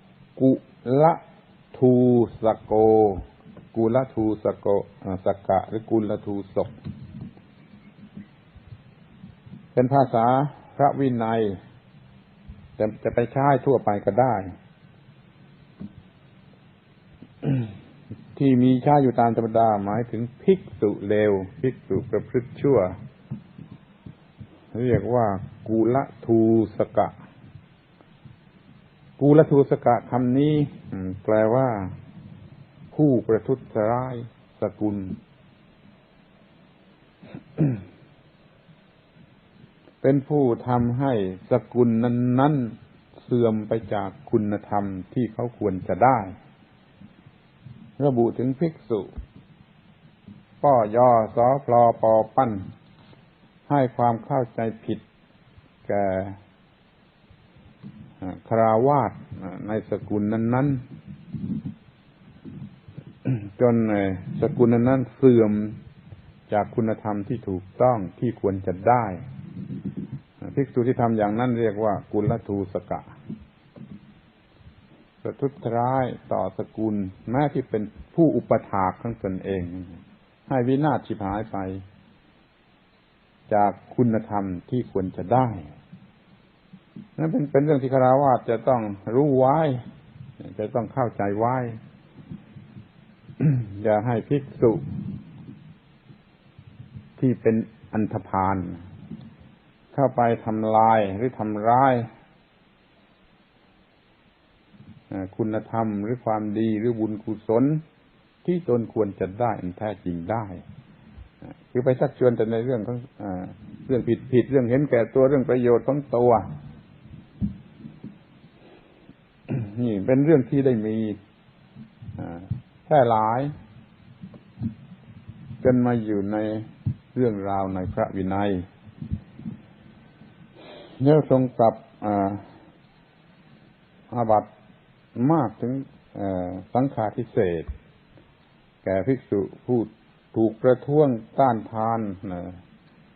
กุละทูสโก กุละทูสโกสกะ หรือกุละทูศกเป็นภาษาพระวินัยจะจะไปใช้ทั่วไปก็ได้ ที่มีใช้อยู่ตามธรรมดาหมายถึงภิกษุเลวภิกษุประพฤติชั่ว เรียกว่า กุละทูสกะ กุละทูสกะคำนี้แปลว่า ผู้ประทุษร้ายสกุล เป็นผู้ทำให้สกุลนั้น ๆ เสื่อมไปจากคุณธรรมที่เขาควรจะได้ ระบุถึงภิกษุป้อยอสอพลอปอปั้น ให้ความเข้าใจผิด แก่ คราวาสในสกุลนั้น ๆ จนสกุลนั้นเสื่อมจากคุณธรรมที่ถูกต้องที่ควรจะได้ภิกษุที่ทำอย่างนั้นเรียกว่า กุลทูสกะประทุษร้ายต่อสกุล แม้ที่เป็นผู้อุปถากทั้งตนเอง ให้วินาศชิบหายไป จากคุณธรรมที่ควรจะได้ นั่นเป็นเป็นเรื่องที่คาราวาสจะต้องรู้ไว้ จะต้องเข้าใจไว้ อย่าให้ภิกษุ ที่เป็นอันธพาลเข้าไปทำลายหรือทำร้ายคุณธรรมหรือความดีหรือบุญกุศล ที่ตนควรจะได้อันแท้จริงได้คือไปชักชวนแต่ในเรื่องของเรื่องผิดผิดเรื่องเห็นแก่ตัวเรื่องประโยชน์ของตัว นี่เป็นเรื่องที่ได้มีแพร่หลายจนมาอยู่ในเรื่องราวในพระวินัยเนี่ยทรงปรับอาบัตมากถึงสังฆาทิเศษ แก่ภิกษุผู้ถูกประท้วงต้านทาน